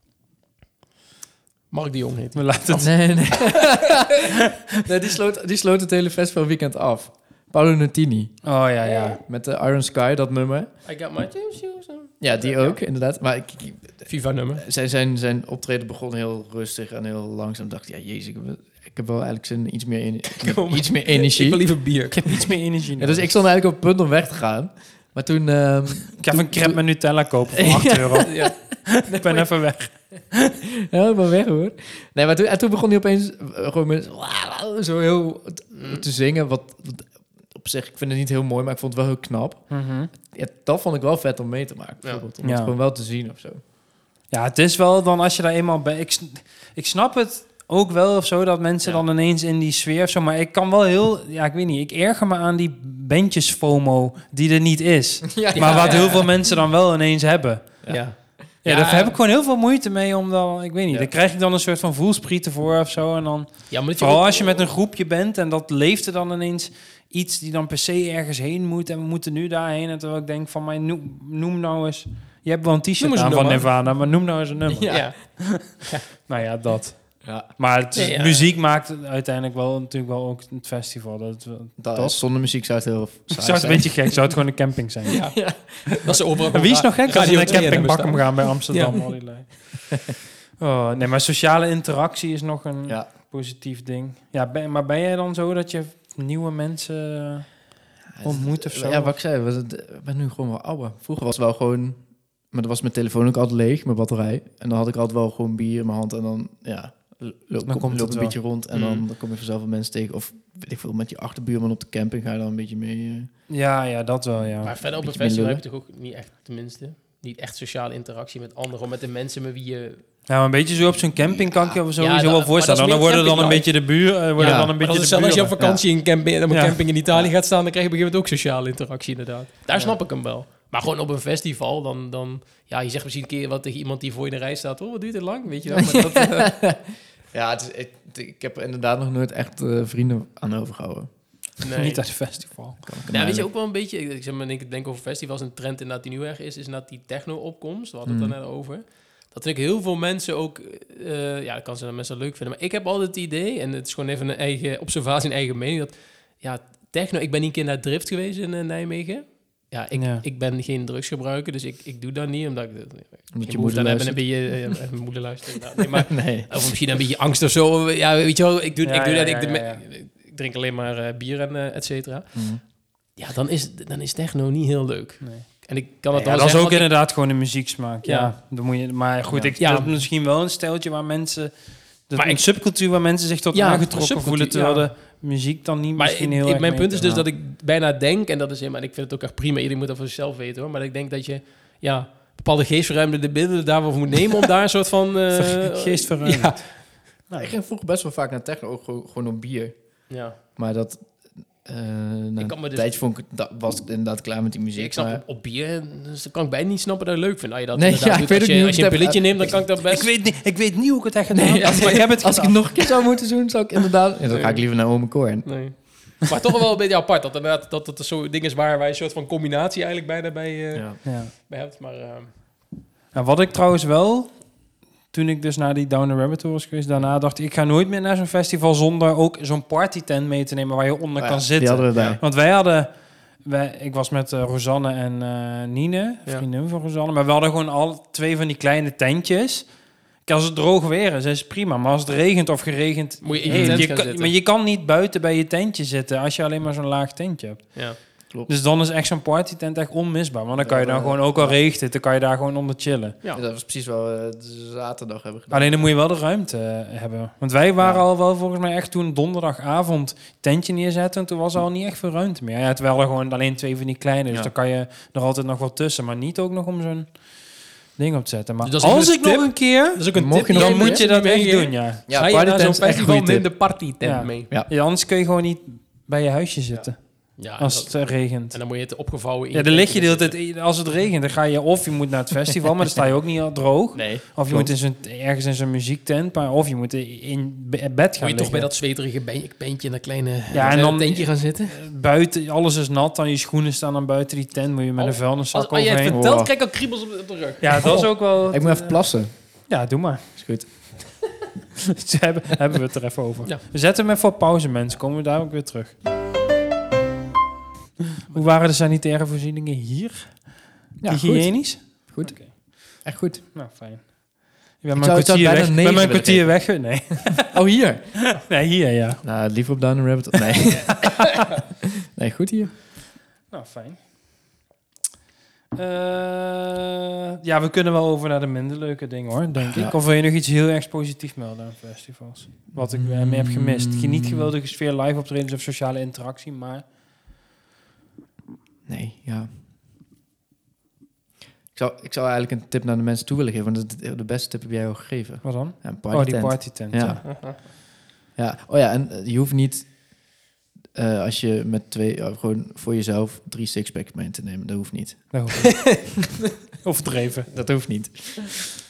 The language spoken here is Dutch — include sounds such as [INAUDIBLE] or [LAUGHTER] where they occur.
Mark de Jong heet. We [LAUGHS] laten het... Nee, nee. nee die, sloot, die sloot het hele festival weekend af. Paolo Nutini. Oh, ja, ja. Met de Iron Sky, dat nummer. I got my James shoes on. Eh, Ja, die ook, inderdaad. Maar ik, ik- FIFA nummer. zijn, zijn, zijn optreden begon heel rustig en heel langzaam. Dacht ik, ja, jezus, ik, heb- ik heb wel eigenlijk zin in iets meer, [LAUGHS] in, iets meer Ik [LAUGHS] wil energie. liever bier. Ik heb iets meer energie Ja, dus nodig. ik stond eigenlijk op het punt om weg te gaan. Maar toen... [LAUGHS] ehm, Ik ga even een crepe met Nutella kopen voor 8 euro. [LAUGHS] Ja. [LAUGHS] Ik ben even weg. Helemaal weg hoor. Nee, maar toen, en toen begon hij opeens eh, gewoon met zo heel t- te zingen. Wat, wat op zich, ik vind het niet heel mooi, maar ik vond het wel heel knap. Mhm. Ja, dat vond ik wel vet om mee te maken. Bijvoorbeeld, Om Ja. het gewoon wel te zien of zo. Ja, het is wel dan als je daar eenmaal bij... Ik, sn- ik snap het ook wel of zo, dat mensen Ja. dan ineens in die sfeer of zo... Maar ik kan wel heel... Ja, ik weet niet. Ik erger me aan die bandjes FOMO die er niet is. Ja, maar wat [LAUGHS] ja, heel ja. veel mensen dan wel ineens hebben. Ja. ja. Ja, eh, Ja, daar ja. heb ik gewoon heel veel moeite mee om dan... Ik weet niet, Ja. daar krijg ik dan een soort van voelsprieten voor of zo. En dan, Ja, maar dat je vooral ook- als je met een groepje bent en dat leeft er dan ineens iets die dan per se ergens heen moet. En we moeten nu daarheen. En terwijl ik denk van, maar noem, noem nou eens... Je hebt wel een Noem t-shirt eens een aan van nummer. Nirvana, maar noem nou eens een nummer. Ja. Nou ja, dat. Ja, Maar het is- Nee, ja. muziek maakt het uiteindelijk wel natuurlijk wel ook het festival. Dat, het wel- dat, Top. zonder muziek zou het [LAUGHS] heel [LAUGHS] saai zou het een zijn. beetje gek, zou het gewoon een camping zijn. Ja. Dat is de opera. En wie is nog gek als we Radio naar 2 camping hebben Bakkum staan. gaan bij Amsterdam? al die lui. [LAUGHS] Oh, nee, maar sociale interactie is nog een Ja. positief ding. Ja, ben, maar ben jij dan zo dat je nieuwe mensen... ontmoet of zo. Ja, wat ik zei, was het, ik ben nu gewoon wel ouder. Vroeger was het wel gewoon... Maar dan was mijn telefoon ook altijd leeg, mijn batterij. En dan had ik altijd wel gewoon bier in mijn hand. En dan, ja, lo- loop, komt loop het een wel. beetje rond. En dan, Mm. dan kom je vanzelf wel mensen tegen. Of weet ik veel, met je achterbuurman op de camping ga je dan een beetje mee. eh. Ja, ja, dat wel, ja. Maar verder op het Beetje festival heb minder. je toch ook niet echt, tenminste. niet echt sociale interactie met anderen, met de mensen met wie je... Nou, een beetje zo op zo'n camping kan ik je sowieso Ja, dat- wel maar voorstellen. dat is Dan meer worden dan een beetje camping de buur, eh, worden Ja, dan een Maar dat beetje is de hetzelfde als je op buren. vakantie in camping, op een Ja. camping in Italië gaat staan, dan krijg je op een gegeven moment ook sociale interactie inderdaad. Daar snap ik hem wel. Maar gewoon op een festival, dan, dan ja, je zegt misschien een keer wat tegen iemand die voor je in de rij staat, oh, wat duurt het lang, weet je wel. [LAUGHS] Maar dat, eh, Ja, het is, ik, ik heb er inderdaad nog nooit echt eh, vrienden aan overgehouden. nee. Niet uit het festival. Kan ik Nou, weet je hem ook wel een beetje, ik- ik, zeg maar, ik denk over festivals, een trend inderdaad die nu erg is, is inderdaad die techno-opkomst, we hadden het Mm. Hmm. daarnet over. Dat vind ik heel veel mensen ook, eh, ja, dat kan ze dan mensen leuk vinden, maar ik heb altijd het idee, en het is gewoon even een eigen observatie, een eigen mening, dat, ja, techno, ik ben een keer naar Drift geweest in eh, Nijmegen. Ja, ik, Ja. ik ben geen drugsgebruiker, dus ik, ik doe dat niet, omdat ik dat- Omdat geen je behoefte moeder aan heb en luistert. een beetje, eh, ja, mijn moeder luistert. [LAUGHS] nou, nee, maar, [LAUGHS] Nee. of misschien een beetje angst of zo, ja, weet je wel, ik doe, Ja, ik doe ja, dat, ja, ik, doe- ja, ja. ik drink alleen maar eh, bier en eh et cetera. Mhm. Ja, dan is, dan is techno niet heel leuk. Nee. En ik kan het Ja, wel dat is zeggen, ook want ik- inderdaad gewoon een muzieksmaak. Ja. Ja. Dan moet je, maar goed, Ja. Ik, Ja. dat is misschien wel een steltje waar mensen... Dat Maar maar een ik- subcultuur waar mensen zich tot Ja, een aangetrokken subcultuur, voelen... terwijl ja. de muziek dan niet Maar misschien in- heel in- erg mijn punt mee- is dus ja. dat ik bijna denk, en dat is helemaal, en ik vind het ook echt prima, iedereen moet dat voor zichzelf weten hoor, maar ik denk dat je, ja, bepaalde geestverruimde middelen daarvoor moet nemen om daar een soort van... eh, Geestverruimend. Ja. Nou, ik ging vroeger best wel vaak naar techno, ook gewoon, gewoon op bier. ja. Maar dat... eh na Ik kan me een dus- tijdje vond ik, dat, was ik inderdaad klaar met die muziek. Ik snap maar- op, op bier, dus dan kan ik bijna niet snappen dat je leuk vindt. Nou, je dat Nee, inderdaad ja, doet. ik weet als ook je, niet als je hoe een ik het pilletje neemt, dan kan ik dat best... Ik weet, niet, ik weet niet hoe ik het echt gedaan heb, als maar ik heb het Als ik gedaan. nog een keer zou moeten doen, zou ik inderdaad... Ja, dan ga ik liever naar Ome Korn. Nee. maar toch wel een beetje apart, dat inderdaad, dat het zo'n ding is waar, waar je een soort van combinatie eigenlijk bijna bij, eh, Ja. Ja. bij hebt, maar... eh, Nou, wat ik trouwens wel, toen ik dus naar die Down the Rabbit Hole was geweest, daarna dacht ik, ik ga nooit meer naar zo'n festival zonder ook zo'n partytent mee te nemen waar je onder Oh Ah, kan ja, zitten. Die hadden we daar. Want wij hadden, wij, ik was met eh, Rosanne en eh Nine, Ja. vriendin van Rosanne, maar we hadden gewoon al twee van die kleine tentjes. Kijk, als het droog weer is, is het prima. Maar als het regent of geregend... Moet je in je heet, tent gaan kan, zitten. Maar je kan niet buiten bij je tentje zitten als je alleen maar zo'n laag tentje hebt. ja. Dus dan is echt zo'n partytent echt onmisbaar. Want dan kan je dan Ja, gewoon, ook al regent het, dan kan je daar gewoon onder chillen. Ja. Dat was precies wat we zaterdag hebben gedaan. Alleen dan moet je wel de ruimte eh, hebben. Want wij waren Ja. al wel volgens mij echt toen donderdagavond tentje neerzetten. En toen was er al niet echt veel ruimte meer. Ja, terwijl er gewoon alleen twee van die kleine. Dus Ja. dan kan je er altijd nog wel tussen. Maar niet ook nog om zo'n ding op te zetten. Maar Dus dat is als een ik tip. nog een keer... is ook een Mocht tip je die Dan nog- je moet je mensen dat die echt meegeven. doen, ja. Ja, Ga je naar partytent zo'n is echt een festival, goede neem tip. de party tent Ja. mee. Ja. Ja, Anders kun je gewoon niet bij je huisje zitten. Ja, en, Als dat- het eh, regent. en dan moet je het opgevouwen in. Ja, je dan lig je de hele tentje tijd... Als het regent, dan ga je... Of je moet naar [LAUGHS] het festival, maar dan sta je ook niet al droog. zitten. Nee, Of je Klopt. moet in zo'n, ergens in zo'n muziektent, maar of je moet in be- bed gaan moet je toch bij liggen. dat zweterige ben- beentje in dat kleine en kleine dan- tentje gaan zitten. Buiten, alles is nat, dan je schoenen staan dan buiten die tent, moet je met Oh, een Als, vuilniszak als jij het overheen. vertelt, Oh. krijg ik al kriebels op de, op de rug. Oh. Ja, dat is ook wel... Ik moet even plassen. Ja, doe maar. [LAUGHS] Is goed. Ze hebben, hebben we het er even over. Ja. We zetten hem even op pauze, mensen. Komen we daar ook weer terug. Hoe waren de sanitaire voorzieningen hier? Ja, goed. Hygiënisch? Goed. Oké. Echt goed. Nou, fijn. Ik ben Ik maar zou- een ik zou kwartier het bijna weg. Ik ben negen maar een willen kwartier weg. Nee. Oh, hier. nee, [LAUGHS] hier ja. Nou, liever op Down the Rabbit. Nee. [LAUGHS] nee, goed hier. Nou, fijn. Eh, ja, we kunnen wel over naar de minder leuke dingen hoor, denk Ja. ik. Of wil je nog iets heel erg positiefs melden aan festivals? Wat ik eh, me heb gemist. Geen niet Mm. geweldige sfeer, live optredens of sociale interactie, maar... Nee, ja. Ik zou, ik zou eigenlijk een tip naar de mensen toe willen geven. Want de, de beste tip heb jij al gegeven. Wat dan? Ja, een oh, die partytent. partytent. Ja. Ja. ja. Oh ja, en eh, je hoeft niet... eh, als je met twee... eh, gewoon voor jezelf drie sixpacks mee te nemen. Dat hoeft niet. Dat hoef ik niet. [LAUGHS] Overdreven. Dat hoeft niet.